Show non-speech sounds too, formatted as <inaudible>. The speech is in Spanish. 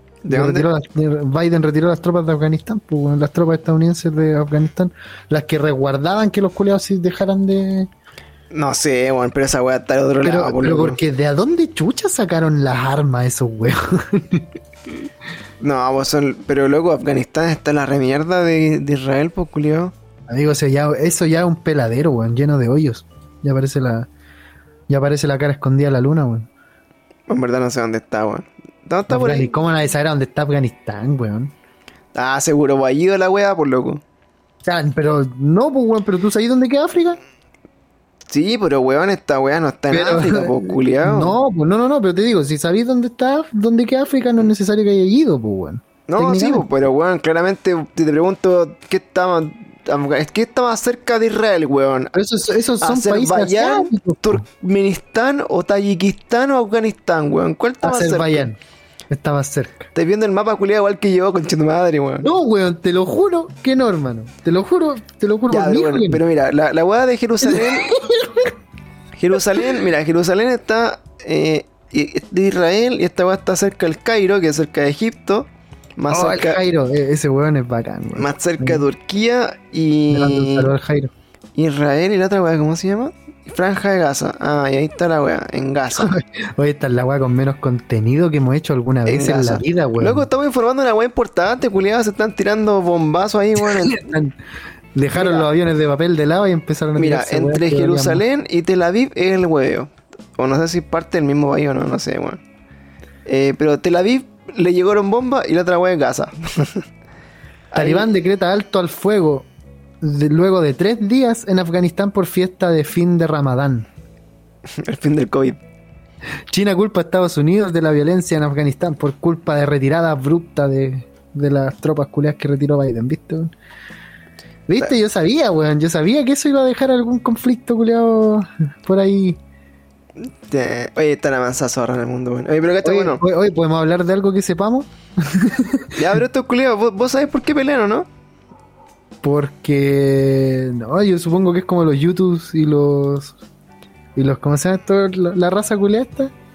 ¿De dónde? retiró las- de- Biden retiró las tropas de Afganistán, pues, las tropas estadounidenses de Afganistán, las que resguardaban que los culeados sí dejaran de. No sé, weón, pero esa weá está de otro Pero, lado, por pero loco. porque de a dónde chucha sacaron las armas esos weón. <laughs> No, vos son. Pero loco, Afganistán está en la remierda de, de Israel, pues, culiado. Amigo, o sea, ya, eso ya es un peladero, weón, lleno de hoyos. Ya aparece la. Ya aparece la cara escondida de la luna, weón. En verdad no sé dónde está, weón. ¿Dónde está por ahí? ¿Cómo nadie sabrá dónde está Afganistán, weón? Ah, seguro, pues ido la weá, por loco. O sea, pero no, pues, weón, pero tú sabes dónde queda África. Sí, pero weón, esta weá no está en Pero- África, <laughs> pues, culiado. No, pues no, no, no, pero te digo, si sabéis dónde está, dónde queda África, no es necesario que haya ido, pues, weón. No, sí, pues, pero weón, claramente te pregunto qué está más, qué está más cerca de Israel, weón. Pero esos, esos son países Azerbaiyán, asiáticos. po. Turkmenistán o Tayikistán o Afganistán, weón. ¿Cuál está más cerca? Azerbaiyán. Más cerca. Estás viendo el mapa culiado igual que yo, con tu madre, weón. No, weón, te lo juro que no, hermano. Te lo juro, te lo juro Ya, por pero, bueno, pero mira, la, la weá de Jerusalén. <laughs> Jerusalén, mira, Jerusalén está eh, de Israel y esta weá está cerca del Cairo, que es cerca de Egipto. Más Oh, el cerca, Jairo, eh, ese weón es bacán, weón. más cerca de Turquía y Jairo. Israel y la otra weá, ¿cómo se llama? Franja de Gaza. Ah, y ahí está la weá, en Gaza. <laughs> Oye, esta es la weá con menos contenido que hemos hecho alguna vez en, la vida, weón. Loco, estamos informando de una weá importante, culiados. Se están tirando bombazos ahí, weón. <laughs> Dejaron Mira. los aviones de papel de lado y empezaron a Mira, entre Jerusalén y Tel Aviv es el huevo. O no sé si parte del mismo país o no, no sé, weón. Eh, pero Tel Aviv le llegaron bombas y la otra weá es Gaza. <laughs> Talibán decreta alto al fuego de- luego de tres días en Afganistán por fiesta de fin de Ramadán. <laughs> el fin del COVID. China culpa a Estados Unidos de la violencia en Afganistán por culpa de retirada abrupta de, de las tropas culiadas que retiró Biden, ¿viste? ¿Viste? Yo sabía, weón. Yo sabía que eso iba a dejar algún conflicto culiado por ahí. Oye, están avanzados ahora en el mundo, weón. Oye, pero que bueno. oye, ¿podemos hablar de algo que sepamos? Ya, pero estos culiados, ¿vos, vos sabés por qué pelean o no? Porque. No, yo supongo que es como los YouTubes y los. Y los. ¿Cómo se llama esto? La, la raza. Ujú.